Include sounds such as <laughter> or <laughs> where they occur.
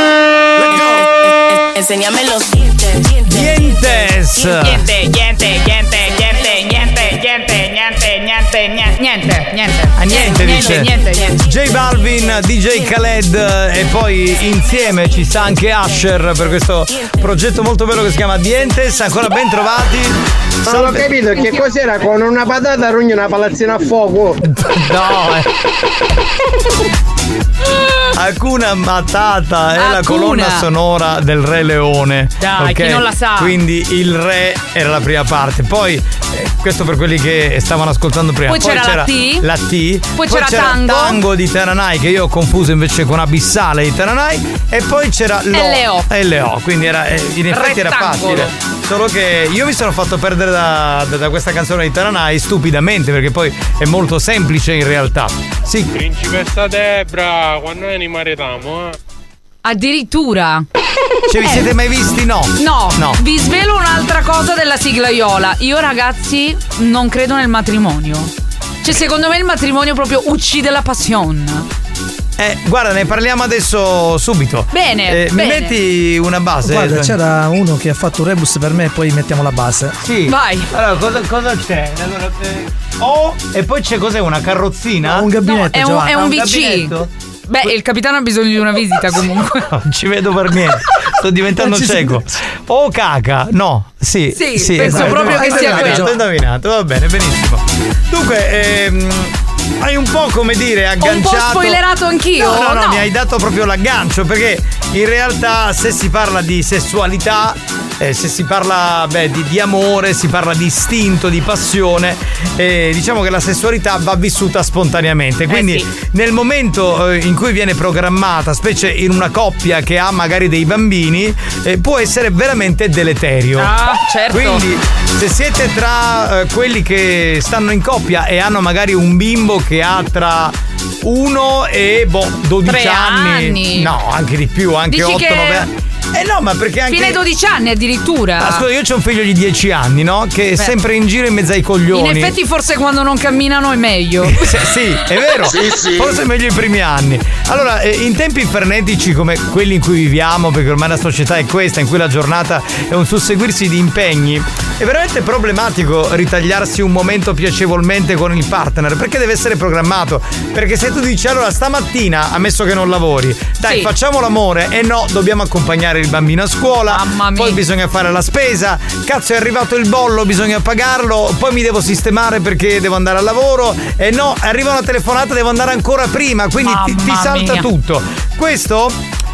Enséñame los dientes, dientes. Dientes. Dientes, dientes, dientes, Niente, niente, niente, niente, niente, niente. A niente, dice. niente. J Balvin, DJ Khaled eh, e poi insieme ci sta anche Asher per questo progetto molto bello che si chiama Dientes, ancora ben trovati. Non ho capito che cos'era con una patata rugno una palazzina a <laughs> fuoco. No, eh. eh. <laughs> Hakuna Matata è la Hakuna. colonna sonora del Re Leone. Dai, ok? chi non la sa? Quindi il re era la prima parte. Poi, eh, questo per quelli che stavano ascoltando prima. Poi c'era la T. la T. Poi, c'era Tango. di Taranai, che io ho confuso invece con Abissale di Taranai. E poi c'era Lo. LO. E Leo. Quindi era, eh, in effetti era Rettangolo. facile. Solo che io mi sono fatto perdere da, da- da questa canzone di Taranai stupidamente, perché poi è molto semplice in realtà. Sì. Principessa Debra, quando è in maritamo? Eh? Addirittura. Eh. Cioè, vi siete mai visti? No. No. No. Vi svelo un'altra cosa della sigla Iola. Io, ragazzi, non credo nel matrimonio. Cioè, secondo me il matrimonio proprio uccide la passion. Eh, guarda, ne parliamo adesso subito. Bene, Eh, Mi bene. metti una base? Guarda, c'era uno che ha fatto un rebus per me e poi mettiamo la base. Sì. Allora, cosa, cosa c'è? Allora, eh, oh, e poi c'è cos'è? Una carrozzina? Eh, Ah, un gabinetto, È un, è un VC. Beh, il capitano ha bisogno di una visita comunque. <laughs> Non ci vedo per <laughs> niente. Sto diventando Non ci si- cieco. Oh, caca. No, sì. esatto. Sì, penso proprio che Hai sia indovinato, quello. hai indovinato, va bene, benissimo. Dunque, ehm, hai un po' come dire po' agganciato. spoilerato anch'io, No, no, no, no? mi hai dato proprio l'aggancio perché in realtà se si parla di sessualità. eh, se si parla beh, di, di amore, si parla di istinto, di passione, eh, diciamo che la sessualità va vissuta Eh, spontaneamente. Quindi nel momento eh, in cui viene programmata, specie in una coppia che ha magari dei bambini, eh, può essere veramente deleterio. Ah, certo. Quindi se siete tra eh, quelli che stanno in coppia e hanno magari un bimbo che ha tra 1 e boh, 12 Tre anni. No, anche di più, anche Dici 8, che- 9 anni. Eh no, ma perché anche. Fine 12 anni addirittura. Ah, scusa, io ho un figlio di 10 anni, no? Che è Beh. sempre in giro in mezzo ai In coglioni. effetti, forse quando non camminano è meglio. <laughs> Sì, sì, è vero. Forse è meglio i primi anni. Allora, eh, in tempi frenetici come quelli in cui viviamo, perché ormai la società è questa, in cui la giornata è un susseguirsi di impegni, è veramente problematico ritagliarsi un momento piacevolmente con il partner, perché deve essere programmato. Perché se tu dici allora stamattina, ammesso che non lavori, dai, Sì. facciamo l'amore e no, dobbiamo accompagnare il bambino a scuola, poi bisogna fare la spesa, cazzo è arrivato il bollo, bisogna pagarlo, poi mi devo sistemare perché devo andare al lavoro e no, arriva una telefonata, devo andare ancora prima, quindi ti, ti Mamma salta mia. tutto. Questo